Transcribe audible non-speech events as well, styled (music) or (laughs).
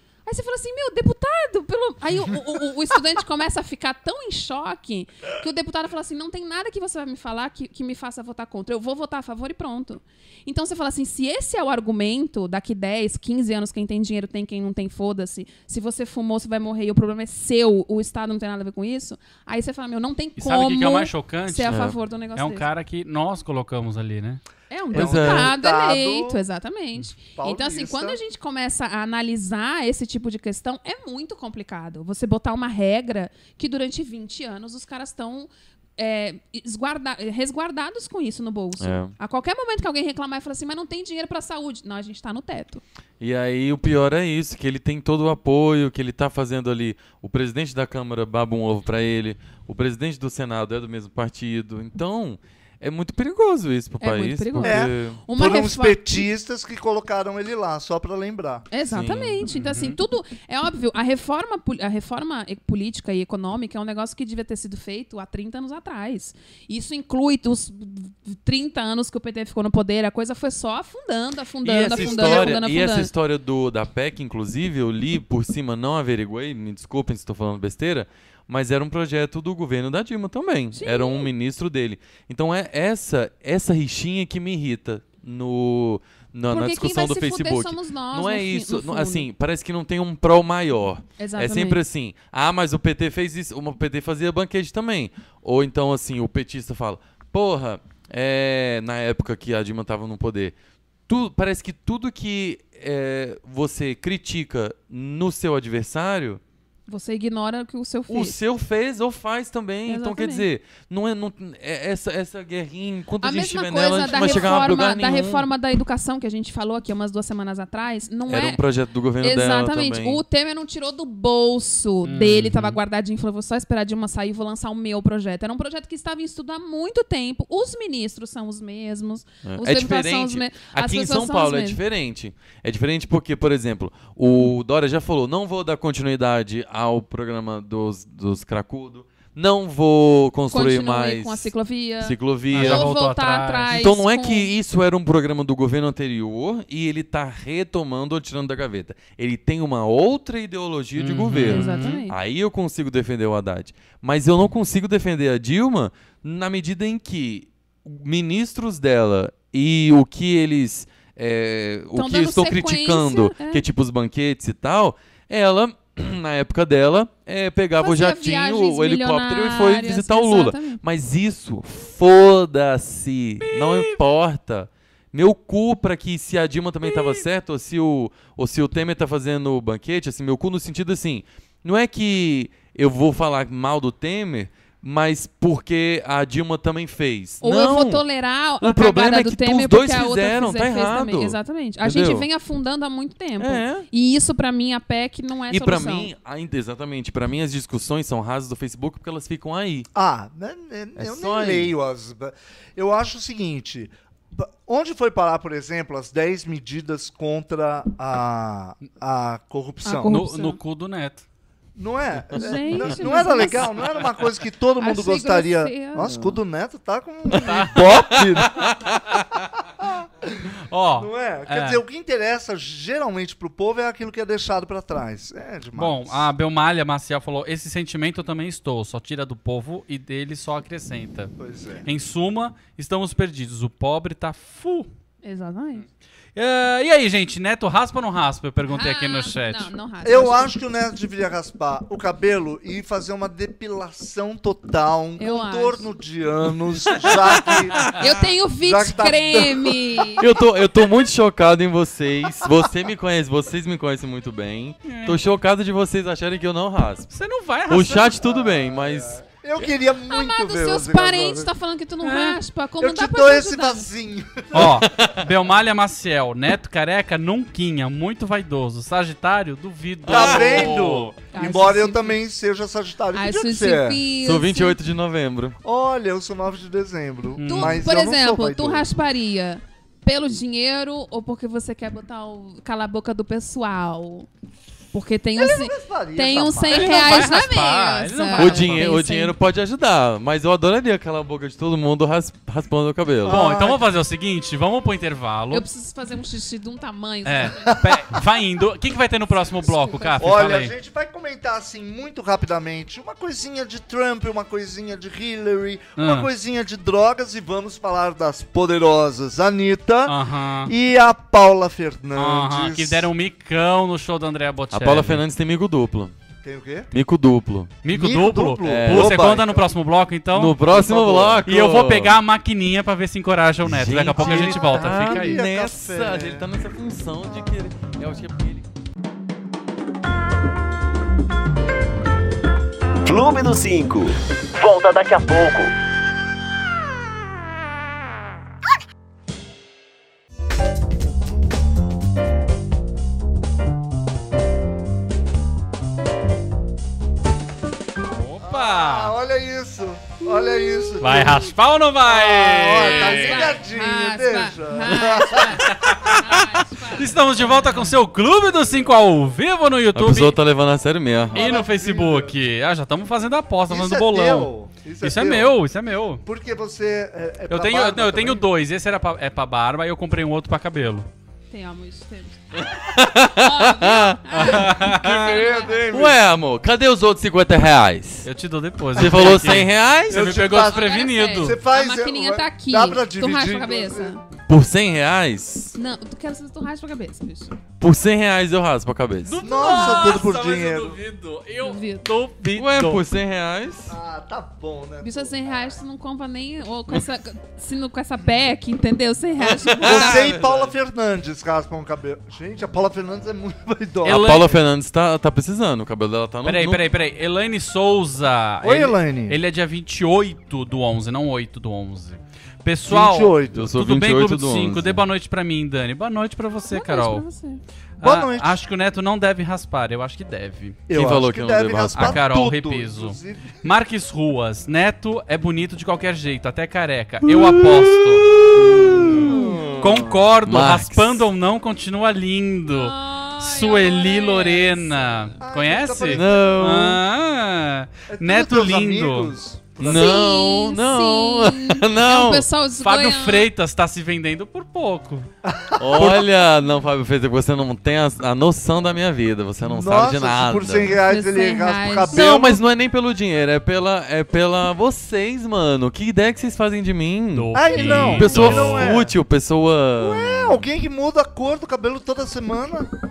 Aí você fala assim, meu, deputado, pelo. Aí o, o- o- o estudante (laughs) começa a ficar tão em choque que o deputado fala assim: não tem nada que você vai me falar que, que me faça votar contra. Eu vou votar a favor e pronto. Então você fala assim: se esse é o argumento, daqui 10, 15 anos, quem tem dinheiro tem, quem não tem, foda-se. Se você fumou, você vai morrer e o problema é seu, o Estado não tem nada a ver com isso. Aí você fala, meu, não tem E como sabe o que que é o mais chocante? ser a É. favor do negócio É um desse. cara que nós colocamos ali, né? É um Pois é. deputado Deputado eleito, exatamente. paulista. Então, assim, quando a gente começa a analisar esse tipo de questão, é muito complicado. Você botar uma regra que durante 20 anos os caras estão é, esguarda- resguardados com isso no bolso. É. A qualquer momento que alguém reclamar e falar assim, mas não tem dinheiro pra saúde. Não, a gente tá no teto. E aí o pior é isso, que ele tem todo o apoio, que ele tá fazendo ali. O presidente da Câmara baba um ovo pra ele, o presidente do Senado é do mesmo partido. Então, é muito perigoso isso pro É muito país. perigoso. porque- Uma Foram os reforma- petistas que colocaram ele lá, só pra lembrar. Exatamente. Então, assim, Uhum. tudo. É óbvio, a reforma, poli- a reforma e- política e econômica é um negócio que devia ter sido feito há 30 anos atrás. Isso inclui os 30 anos que o PT ficou no poder, a coisa foi só afundando, afundando, e essa afundando, história, afundando, E afundando. essa história do, da PEC, inclusive, eu li por cima, não averiguei, me desculpem se estou falando besteira, mas era um projeto do governo da Dilma também. Era um ministro dele. Então é essa essa rixinha que me irrita no, na, na Porque quem discussão vai do se Facebook. fuder somos nós. não no é fi- isso. no não- fundo. assim, parece que não tem um prol maior. Exatamente. É sempre assim. Ah, mas o PT fez isso. O PT fazia banquete também. Ou então, assim, o petista fala: Porra, é, na época que a Dilma tava no poder. tu- parece que tudo que é, você critica no seu adversário Você ignora o que o seu filho. O seu fez ou faz também. Então, quer Exatamente. dizer, não é, não, é- essa, essa guerrinha, enquanto a, A gente mesma estiver coisa nela, a gente não da, vai chegar a reforma, lugar da nenhum. reforma da educação que a gente falou aqui umas duas semanas atrás, não Era é. um projeto do governo dela Exatamente. também. O Temer não tirou do bolso dele, Uhum. tava guardadinho, falou: vou só esperar a Dilma sair e vou lançar o meu projeto. Era um projeto que estava em estudo há muito tempo. Os ministros são os mesmos. Os É deputados são os diferente. me- as Aqui em pessoas São são Paulo as é mesmas. diferente. É diferente porque, por exemplo, o Dória já falou: não vou dar continuidade ao programa dos, dos Cracudo, não vou construir Continue mais com a ciclovia. ciclovia. Ah, já Ou voltou voltar atrás. atrás. Então não é com- que isso era um programa do governo anterior e ele tá retomando ou tirando da gaveta. Ele tem uma outra ideologia de governo. Exatamente. Aí eu consigo defender o Haddad. Mas eu não consigo defender a Dilma na medida em que ministros dela e o que eles. é, o Tão que dando estão sequência, criticando, é. que é tipo os banquetes e tal, ela, (clears throat) na época dela, é, pegava Fazia o jatinho, viagens o helicóptero e foi milionárias, visitar o Lula. exatamente. Mas isso, foda-se. Não importa. Meu cu pra que se a Dilma também tava certa, ou se o, ou se o Temer tá fazendo o banquete, assim, meu cu no sentido assim. Não é que eu vou falar mal do Temer, mas porque a Dilma também fez. Ou não. É. eu vou tolerar a O problema cagada é que do Temer os dois porque a outra fizeram, fizer- tá fez também. errado. Exatamente. A Entendeu? gente vem afundando há muito tempo. É. E isso, pra mim, a PEC não é E pra solução. mim, ainda exatamente, pra mim as discussões são rasas do Facebook porque elas ficam (laughs) aí. Ah, né, né, É eu nem só aí. leio as. Eu acho o seguinte: ba- onde foi parar, por exemplo, as 10 medidas contra a, a corrupção? A corru- No, Corrupção. no cu do neto. Não é? É, Gente, não- não mas era nossa. legal? Não era uma coisa que todo mundo Achei gostaria. grosseiro. Nossa, o cu do Neto tá com um Pop! Ó, Não é? Quer É. dizer, o que interessa geralmente pro povo é aquilo que é deixado pra trás. É demais. Bom, a Belmalha Maciel falou: esse sentimento eu também estou, só tira do povo e dele só acrescenta. Pois é. Em suma, estamos perdidos. O pobre tá fu. Exatamente. Ah, e aí, gente, Neto raspa ou não raspa? Eu perguntei aqui Ah, no chat. Não, não raspa. Eu acho que o Neto deveria raspar o cabelo e fazer uma depilação total, um Eu contorno de anos, já (laughs) que. Eu tenho Já que VIT tá- (laughs) creme. Eu tô, eu tô muito chocado em vocês. Você me conhece, vocês me conhecem muito bem. É. Tô chocado de vocês acharem que eu não raspo. Você não vai raspar. O chat tudo bem, mas. Eu queria muito Amado, ver seus você parentes raspar. tá falando que tu não É. raspa. Como Eu dá te pra dou esse ajudar? vasinho. Ó, Belmalha Maciel, Neto careca, nunquinha, muito vaidoso. Sagitário, duvido. Tá vendo? Ah, Embora eu Suzy. também seja Sagitário. Ai, que dia que Ah, Suzy você é? Filho, Sou 28 de novembro. Olha, eu sou 9 de dezembro. Hum. Tu, mas por eu não sou exemplo, tu vaidoso. rasparia pelo dinheiro ou porque você quer botar o cala a boca do pessoal? Porque tem um, ci- rasparia, tem uns safado. 100 Ele não vai reais na raspar, ele não mesa. vai O, Ah, dinhe Tem o 100. dinheiro pode ajudar, mas eu adoraria aquela boca de todo mundo ras- raspando o cabelo. Bom, então vamos fazer o seguinte: vamos pro intervalo. Eu preciso fazer um xixi de um tamanho. É, pe- vai indo. O que, que vai ter no próximo bloco, Café? Olha, Fala a aí. gente vai comentar assim muito rapidamente uma coisinha de Trump, uma coisinha de Hillary, Ah. uma coisinha de drogas e vamos falar das poderosas Anitta Aham. e a Paula Ah. Aham, Fernandes. que deram um micão no show da Andrea A Bocelli. Paula Fernandes tem mico duplo. Tem o quê? Mico duplo. Mico, Mico duplo? duplo. É. Oba, Você conta no então. próximo bloco, então? No próximo por favor. bloco. E eu vou pegar a maquininha pra ver se encoraja o Neto. Daqui a Gente, pouco a ele gente volta. tá Fica aí. Nessa, Café. ele tá nessa função de que ele. Eu acho que é porque ele. Clube do 5. Volta daqui a pouco. Ah, tá Opa! Ah, olha isso. Olha isso. Vai raspar ou não Ah, ó, tá vai? ligadinho, Raspa, deixa. raspa, (laughs) raspa. Estamos de volta com seu Clube dos 5 ao vivo no A YouTube pessoa tá levando a sério mesmo. e no Facebook. Ah, já estamos fazendo a aposta, falando do bolão. é teu, Isso é teu. meu, isso é meu. Porque você é, é Eu pra tenho, barba não, eu tenho também? dois. Esse era pra, é pra barba e eu comprei um outro pra cabelo. Temos, temos. é é Credo, hein, bicho? Ah, Ué, amor, cadê os outros 50 reais? Eu te dou depois. Você Eu falou tenho 100 aqui. reais? Você me te pegou passo. desprevenido. Você faz- A maquininha tá aqui. Dá pra então? Tu raspa dividir? a cabeça? Por 100 reais? Não, tu quero ser tu raspa a cabeça, bicho. Por 100 reais eu raspo a cabeça. Nossa, tudo por mas Eu dinheiro. duvido. Eu Duvido. duvido. Ué, por 100 reais? Ah, tá bom, né? Bicho, 100 reais tu não compra nem ou com essa, se não com essa PEC, entendeu? 100 reais tipo, tu Você compra. e Paula Fernandes raspam o cabelo. Gente, a Paula Fernandes é muito (laughs) vaidosa. Ela- A Paula Fernandes tá, tá precisando, o cabelo dela tá no. Peraí, no- peraí, peraí. Elaine Souza. Oi, ele, Elaine. Ele é dia 28 do 11, não 8 do 11. Pessoal, 28. Eu sou tudo bem, 28 Clube do do 5? 11. Dê boa noite pra mim, Dani. Boa noite pra você, Boa noite Carol. pra você. Boa Ah, noite. acho que o Neto não deve raspar, eu acho que deve. Quem Eu acho falou que eu não deve devo raspar? raspar A Carol tudo, Repiso. inclusive. Marques Ruas, Neto é bonito de qualquer jeito, até careca. Eu aposto. Uh! Concordo, Marques. raspando ou não, continua lindo. Ai, Sueli adorei. Lorena. Ah, tá Conhece? parecendo- Não. Ah, É tudo Neto teus lindo. amigos? Não, Sim, não. (laughs) sim. É não. o pessoal de Fábio Goiânia. Freitas tá se vendendo por pouco. Olha, não, Fábio Feita, você não tem a, a noção da minha vida, você não sabe de Nossa, é se nada. por 100 reais Por ele 100 raspa o reais. cabelo. Não, mas não é nem pelo dinheiro, é pela, é pela vocês, mano. Que ideia que vocês fazem de mim? Ai, não. Pessoa Não é. fútil, pessoa. É alguém que muda a cor do cabelo toda semana.